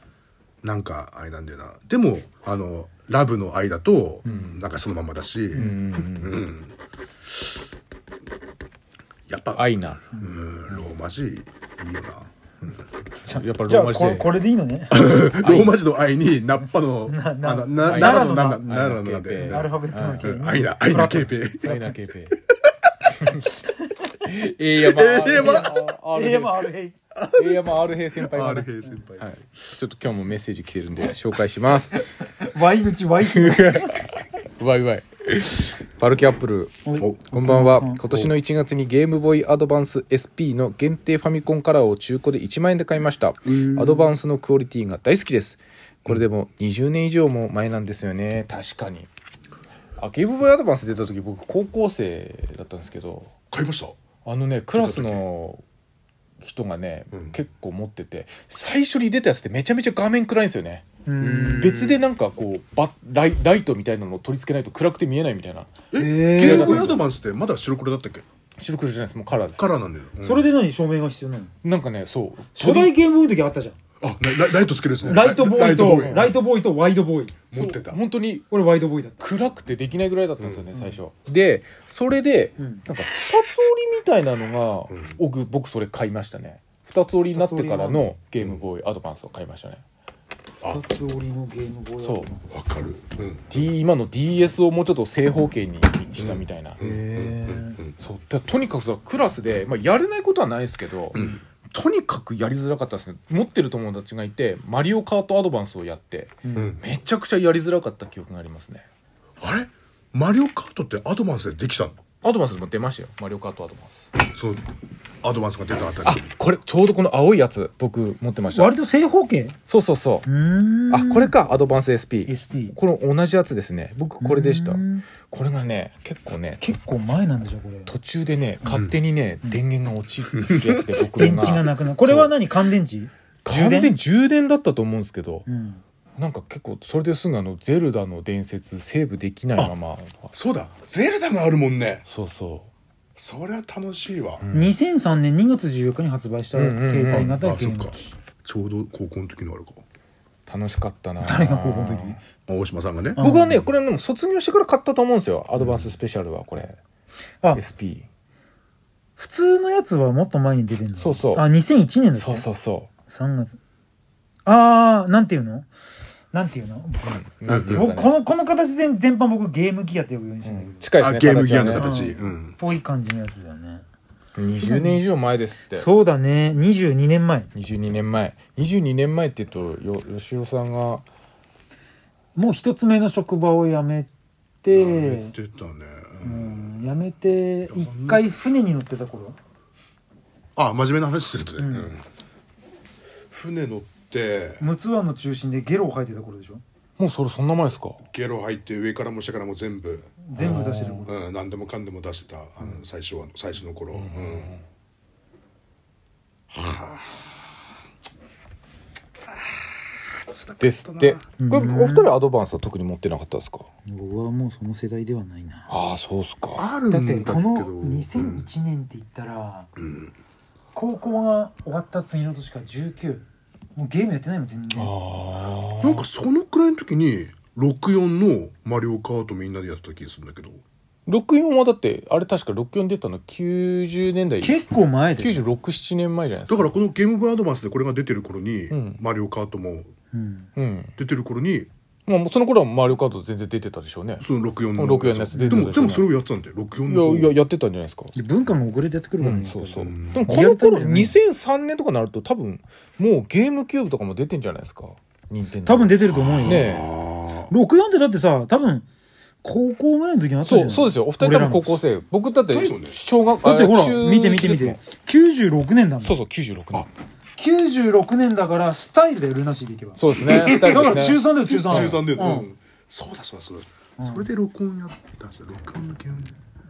なんかあれなんだよな。でも、あの、ラブの愛だと、なんかそのままだし、うんうんうん。やっぱ、アイナ。うん、ローマ字、いいよな。やっぱロじゃあーマ字これで。これでいいのねローマ字の愛に、ナッパの、あなのな愛奈良の、奈良奈良の、奈良ののなんで愛うんアルファベットの K うん愛だ、愛だ、ケーペアイナ KP。えやま。えやま。ええまああるへいえやま R 平先輩がね。平先輩。はい。ちょっと今日もメッセージ来てるんで紹介します。ワイ口ワイ口わいわい。パルキアップル。おこんばんは。こんばん今は年の1月にゲームボーイアドバンス SP の限定ファミコンカラーを中古で1万円で買いました。アドバンスのクオリティが大好きです。これでも20年以上も前なんですよね。確かに。あ、ゲームボーイアドバンス出た時僕高校生だったんですけど、買いましたあのね、クラスの人がね、うん結構持ってて、最初に出たやつってめちゃめちゃ画面暗いんですよね。うん別でなんかこう、バライライトみたいなのを取り付けないと暗くて見えないみたいな。えゲームーボーイアドバンスってまだ白黒だったっけ白黒じゃないです。もうカラーです。カラーなんだよ。うんそれで何照明が必要なのなんかね、そう。初代ゲームボーイの時あったじゃあライライライトつけるですねんライトボーイとライトボライトボーイとワイドボーイーイ持ってた本当に俺ワイドボーイだった暗くてできないぐらいだったんですよね、最初でそれで、うんなんか二つ折りみたいなのが、うん僕僕それ買いましたね二つ折りになってからのゲームボーイアドバンスを買いましたね、あ二つ折りのゲームボーイだったそうわかるうん D、今の DS をもうちょっと正方形にしたみたいな、へうんそうでとにかくさクラスで、まあ、やれないことはないですけど、とにかくやりづらかったですね持ってる友達がいてマリオカートアドバンスをやってうんめちゃくちゃやりづらかった記憶がありますねあれマリオカートってアドバンスでできたのアドバンスでも出ましたよマリオカートアドバンスそのアドバンスが出たあたありこれちょうどこの青いやつ僕持ってました割と正方形そうそうそううーんあこれかアドバンス SP SP この同じやつですね僕これでしたうんこれがね結構ね結構前なんでしょこれ途中でね勝手にね、電源が落ちるやつで僕が電池がなくなるこれは何乾電池完全に充電だったと思うんですけどうんなんか結構それですぐあのゼルダの伝説セーブできないままそうだゼルダがあるもんねそうそそりゃ楽しいわう、うん2003年2月14日に発売したうんうんうん携帯あ型あゲそーっムか機ちょうど高校の時のあれか楽しかったな誰が高校の時大島さんがねあ僕はねこれはでも卒業してから買ったと思うんですよアドバンススペシャルはこれあ SP 普通のやつはもっと前に出てんのそうそうあ2001年だそうそうそう3月ああなんていうのなんていうのなんていうんです僕かこね。のこの形全全般僕ゲーム機やって呼ぶようにしてうるん近いですあね。ゲームギアの形はね形形はねうんぽい感じのやつだよね20年以上前ですって。そうだね22年前22年前。22年前って言うと、よ、吉尾さんが、もう一つ目の職場を辞めやてめてたねううんん辞めて一回船に乗ってた頃あ真面目な話するとねうんうん船乗って陸奥湾の中心でゲロを吐いてた頃でしょもうそれそんな前ですかゲロ入って上からも下からも全部全部出してる頃うん、何でもかんでも出してたあの最初は最初の頃、うんはあ辛かでっすたっなて。こうんれ、お二人はアドバンスは特に持ってなかったですか僕はもうその世代ではないなああ、そうっすか。あるんだだっけてどこのうん2001年って言ったらうん高校が終わった次の年から19もうゲームやってないもん全然あなんかそのくらいの時に64の「マリオカート」みんなでやってた気がするんだけど64はだって、あれ確か64出たの90年代。結構前で、 96、7年前じゃないですだかか。らこのゲームボーイアドバンスでこれが出てる頃に「うんマリオカート」もうん、うん。出てる頃にまあ、もうその頃はマリオカート全然出てたでしょうね。その64の64のやつ出てたででしもでょもそれをやってたんだよ64いのや、方いや、やってたんじゃないですか。文化も遅れてやってくるうからね、ん、そうそう。うでんもこの頃リアルタイムでね2003年とかになると多分もうゲームキューブとかも出てんじゃないですか。任天堂多分出てると思うよ、ねあー64ってだってさ多分高校ぐらいの時にあったじゃそんう、そうですよ。お二人多分高校生。僕だってだよね小学だってほあ中ら一見て見てで見すもんて96年だもんそうそう、96年あ。 96年だからスタイルだよルナシーでいけばそうですね。二だ人からで中すね。 3だよ中13 3で、ううんんそうだそうだそうだ、それで録音やったんですよ録音のゲーム